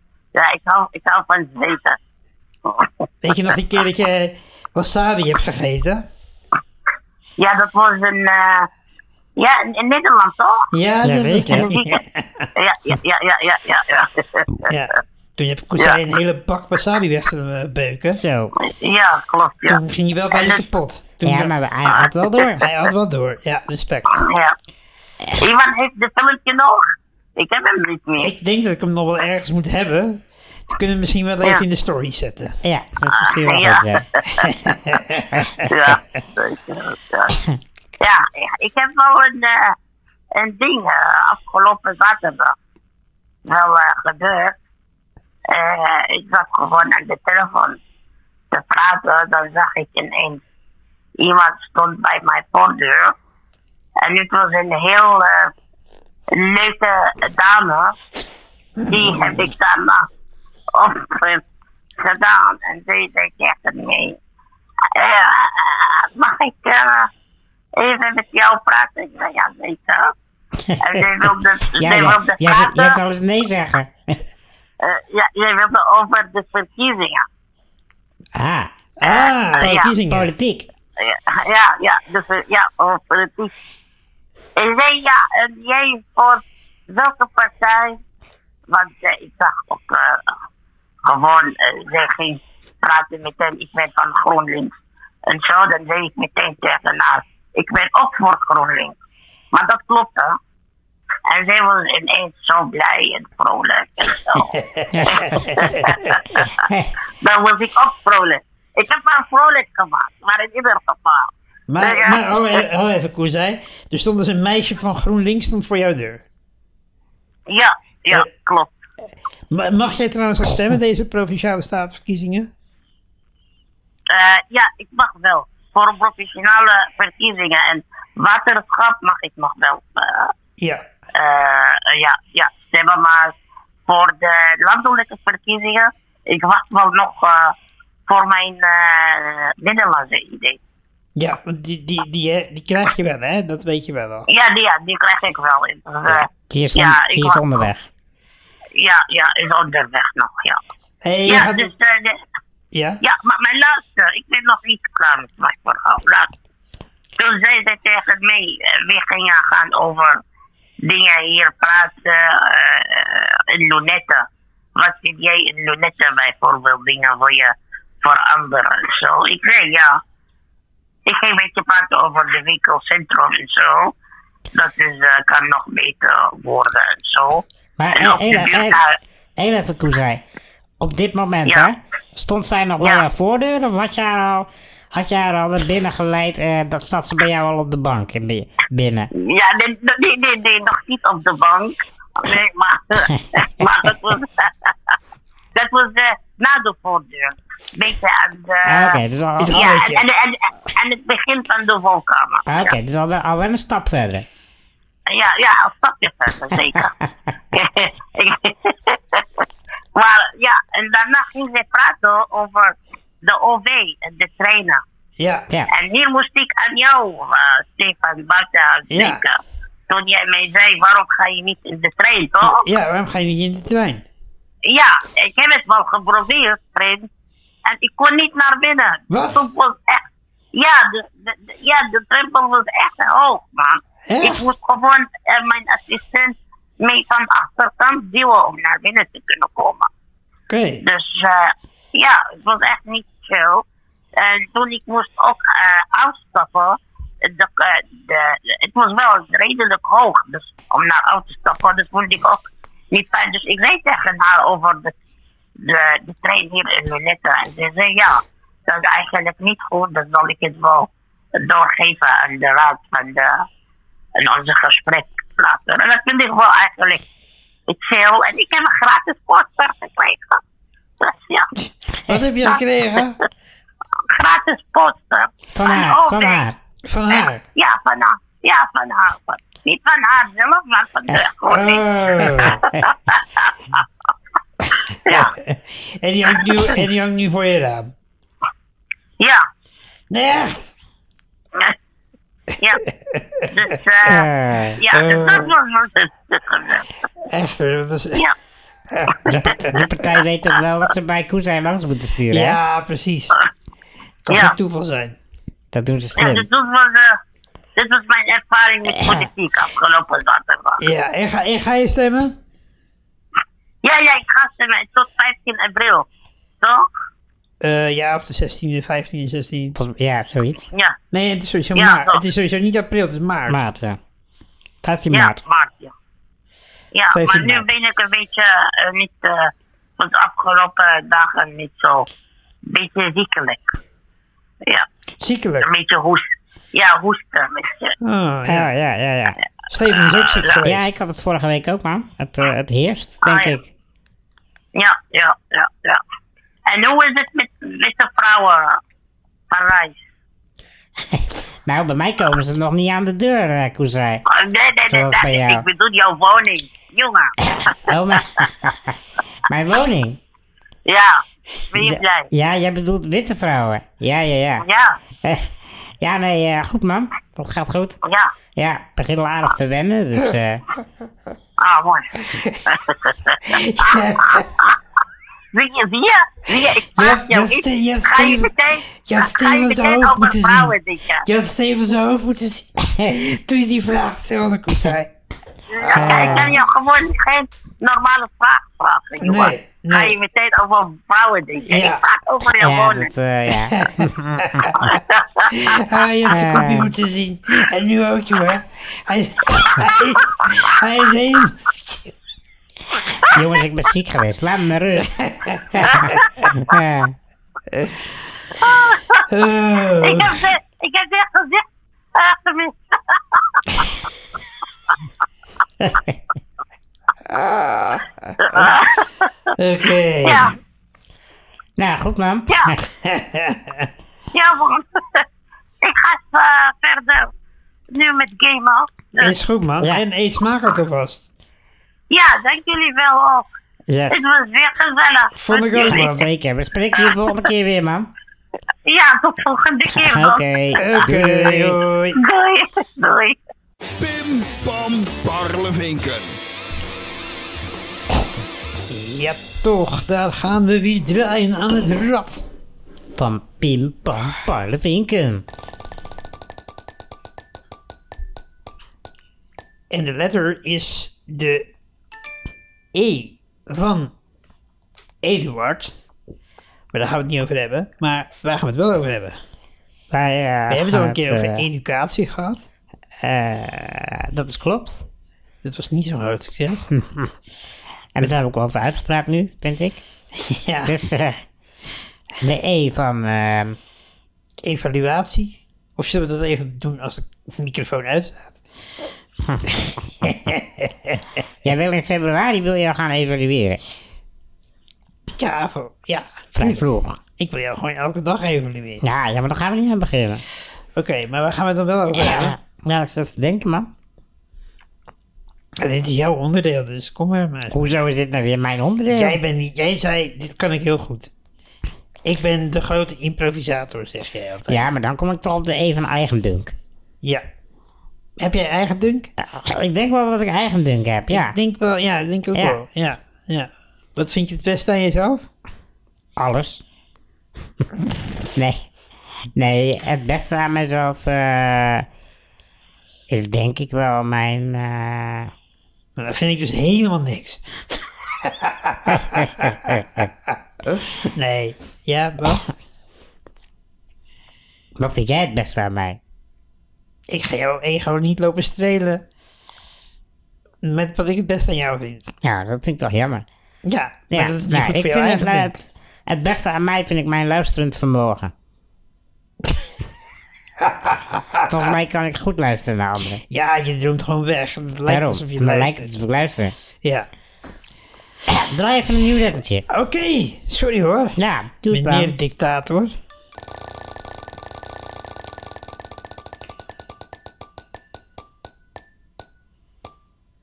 ja ik, hou, ik hou van het eten. Weet je nog die keer dat je wasabi hebt gegeten? Ja, dat was een. eh ja, in, in Nederland toch? Ja, dat Jazeker. Ja. Ja, ja, ja, ja, ja, ja. ja. Ja. Toen heb Koezij Ja. een hele bak wasabi weg te beuken. Zo. Ja, klopt, ja. Toen ging je wel bijna En dat- kapot. Toen Ja, maar hij had wel door. Hij had wel door. Ja, respect. ja. Iemand heeft de filmpje nog? Ik heb hem niet meer. Ik denk dat ik hem nog wel ergens moet hebben. Dan kunnen we misschien wel even Ja. in de story zetten. Ja, dat is misschien wel Ja. goed, ja. Ja, zeker, ja. ja, ja, ik heb wel een, eh, een ding eh, afgelopen zaterdag wel eh, gebeurd. Eh, ik zat gewoon aan de telefoon te praten, dan zag ik ineens iemand stond bij mijn voordeur. En het was een heel eh, leuke dame. Die heb ik daarna op eh, gedaan. En die zei tegen mij, eh, mag ik eh, even met jou praten? Ik zei, ja, zeker. En zij wilde, Ja, zij ja. wilde Jij, zou- jij praten. zal eens nee zeggen. Eh, ja, jij wilde over de verkiezingen. Ah, Ah, verkiezingen. politiek. Ja, ja, ja, dus, eh, ja over politiek. En jij, ja, en jij voor welke partij? Want eh, ik zag ook eh, gewoon, eh, zij ging praten meteen, ik ben van GroenLinks. En zo, dan zei ik meteen tegen haar, ik ben ook voor GroenLinks. Maar dat klopte. En zij was ineens zo blij en vrolijk en zo. Dan was ik ook vrolijk. Ik heb haar vrolijk gemaakt, maar in ieder geval. Maar, Ja. maar oh, even, oh, even Koezij. Er stond dus een meisje van GroenLinks stond voor jouw deur. Ja, ja, Eh. klopt. Ma- Mag jij trouwens nog Oh. stemmen deze provinciale statenverkiezingen? Eh, ja, ik mag wel. Voor professionele verkiezingen en waterschap mag ik nog wel. eh, Ja. eh, ja, ja, stemmen. Maar voor de landelijke verkiezingen, ik wacht wel nog eh, voor mijn eh, binnenlandse idee. Ja, want die, die, die, hè, die krijg je wel, hè? Dat weet je wel al. Ja, die, ja, die krijg ik wel. Dus, eh, Die is, on- Ja, ik die is wacht onderweg. ja, ja, is onderweg nog, ja. Hey, jij Ja, gaat- dus, eh, de- ja? ja, maar mijn laatste, ik ben nog niet klaar met mijn verhaal. Laat. Toen zei ze tegen mij, eh, we gingen gaan over dingen hier praten eh, eh, in lunetten. Wat vind jij in lunetten bijvoorbeeld, dingen voor je veranderen en zo. Ik zei ja, ik ging een beetje praten over de winkelcentrum en zo. Dat is, eh, kan nog beter worden en zo. Maar En op eh, de eh, eh, buurt- Heel even, Koezij. Op dit moment, Ja. hè? Stond zij nog bij Ja. jouw voordeur? Of had je haar al, had je haar al naar binnen geleid? eh, dat zat ze bij jou al op de bank in bi- binnen. Ja, nee, nee, nee, nee, nog niet op de bank. Nee, maar, maar dat was, dat was eh, na de voordeur. Beetje aan de... Ah, Oké, dus al, al- ja, en, en, en, en het begin van de woonkamer. ah, oké, dus al, wel- al wel een stap verder. Ja, ja, als stapje verder, zeker. maar ja, en daarna ging ze praten over de OV en de treinen. Ja. Ja. En hier moest ik aan jou, eh, Stefan Barta, Ja. denken. Toen jij mij zei, waarom ga je niet in de trein, toch? Ja, waarom ga je niet in de trein? Ja, ik heb het wel geprobeerd, vriend. En ik kon niet naar binnen. Wat? De stoep was echt... Ja, de, de, de- ja, de drempel was echt hoog, man. Echt? Ik moest gewoon eh, mijn assistent mee van de achterkant duwen om naar binnen te kunnen komen. Oké. Dus eh, ja, het was echt niet chill. En toen ik moest ook eh, uitstappen, de, eh, de, het was wel redelijk hoog dus, om naar uit te stappen. Dat vond ik ook niet fijn. Dus ik zei tegen haar over de, de, de trein hier in Lunette. En ze zei ja, dat is eigenlijk niet goed. Dan zal ik het wel doorgeven aan de raad van de, in onze gesprek later. En dat vind ik wel eigenlijk chill. En ik heb een gratis postkaart gekregen. Dus ja, Wat heb je gekregen? gratis postkaart. Van En haar, ook van een- haar. Van haar. Ja, van haar. Ja, van haar. Van- Niet van haar zelf, maar van de koning. Oh. Ja, En die hangt nu, en die hangt nu voor je raam. ja. Nee, echt? Ja. Dus, eh Eh, ja, dus eh. dat was wat het gebeurde. Echt hoor, dat is... Ja. die partij weet toch wel wat ze bij Koezij langs moeten sturen, hè? Ja, precies. Kan Ja. geen toeval zijn. Dat doen ze Ja, dus slim. dat was, eh, dit was mijn ervaring met politiek afgelopen zaterdag. Ja, en ga, en ga je stemmen? Ja, ja, ik ga stemmen tot 15 april. Toch? Eh, ja, of de 16e, 15e, 16e. Volgens- Ja, zoiets. Ja, Nee, het is sowieso Ja, maart. toch. Het is sowieso niet april, het is maart. Maart, ja. 15 ja, maart. maart, ja. Ja, 15 maar nu maart. ben ik een beetje eh, niet, eh, van de afgelopen dagen niet zo, een beetje ziekelijk. Ja, een Ziekelijk. beetje hoest. Ja, hoesten. Misschien. Oh, Oh, ja. ja, ja, ja. Steven is ook ziek geweest. Ja, ik had het vorige week ook, man. Het, eh, het heerst, denk Ah, ja. ik. Ja, ja, ja, ja. En hoe is het met, met de vrouwen van Rijs? Nou, bij mij komen ze nog niet aan de deur, eh, Koezij. Oh, Nee, nee, nee, Zoals dat bij is- jou. ik bedoel jouw woning, jongen. Oh, mijn, mijn woning. ja, wie is Ja, jij? Ja, jij bedoelt witte vrouwen. Ja, ja, ja. Ja, Eh, ja, nee, eh, goed man. Dat gaat goed. ja. Ja, ik begin al aardig te wennen, dus... eh, Ah, mooi. Zie je, zie je? Zie je, Ah, ik Ja, maak jou ja, iets. Ste- ja, ga je Steven- meteen, ja, ga je Steven zou meteen ook over moeten zien. vrouwen denken. Je had Steven zijn hoofd moeten zien toen je die vraag stelde, Koet zei. Ja, ik kan jou gewoon geen normale vraag vragen, jongen. Nee, Ga nee. je meteen over vrouwen denken. Ja. Ik praat over jouw Ja, woning. dat, eh, ja. Ah, je had zijn Eh. kopje moeten zien. En nu ook, jongen. Hij is, hij is, hij is helemaal stil. Jongens, ik ben ziek geweest. Laat me met rust. Eh, Eh, Ik heb, ze- ik heb dit gezegd. eh, gemist. Oké. Ja, nou, goed man. Ja. ja, man. Ik ga eens, eh, verder nu met gamen. Dus, Is goed, man. Ja. En eet smakelijk alvast. ja, dank jullie wel ook. Het Yes. was weer gezellig. Vond ik met ook, jullie. man. Zeker. We spreken je de volgende keer weer, man. Ja, tot volgende keer. Oké. man. Oké, Doei. hoi. Doei. Doei. Pim Pam Parlevinken. Ja, toch. Daar gaan we weer draaien aan het rad. Van Pim Pam Parlevinken. En de letter is de E van Eduard. Maar daar gaan we het niet over hebben. Maar waar gaan we het wel over hebben? Wij, eh, We hebben het gaan al een keer over eh, educatie gehad. eh, dat is klopt. Dat was niet zo'n groot succes. En daar zijn we ook wel over uitgepraat nu, vind ik. ja, Dus eh, de E van... ehm, evaluatie. Of zullen we dat even doen als de microfoon uitstaat? jij wil in februari wil je gaan evalueren. Ja, voor, ja. Vrij vroeg. Ik wil jou gewoon elke dag evalueren. Nou, Ja, ja, maar daar gaan we niet aan beginnen. Oké, maar waar gaan we het dan wel over hebben? Ja, nou, ik zat te denken, man. En dit is jouw onderdeel, dus kom maar maar. Hoezo is dit nou weer mijn onderdeel? Jij, bent niet, jij zei, dit kan ik heel goed. Ik ben de grote improvisator, zeg jij altijd. Ja, maar dan kom ik toch op de E van eigendunk. Ja. Heb jij eigen dunk? Eh, Ik denk wel dat ik eigendunk heb, ja. Ik denk wel, ja, ik denk ook Ja. wel. Ja, ja. Wat vind je het beste aan jezelf? Alles. nee. Nee, het beste aan mezelf eh, is denk ik wel mijn... eh, Nou, dat vind ik dus helemaal niks. eh, nee. Ja, wel. wat vind jij het beste aan mij? Ik ga jouw ego niet lopen strelen. Met wat ik het beste aan jou vind. Ja, dat vind ik toch jammer. Ja, maar Ja, dat is niet nou, goed ik voor vind jou het, eigen nou, dunk. het, het beste aan mij vind ik mijn luisterend vermogen. Volgens mij kan ik goed luisteren naar anderen. Ja, je droomt gewoon weg. Het lijkt Daarom, alsof je dan luistert. lijkt het alsof ik luister. Ja. Draai even een nieuw lettertje. Oké, sorry hoor. Ja, doe het Meneer dan. dictator.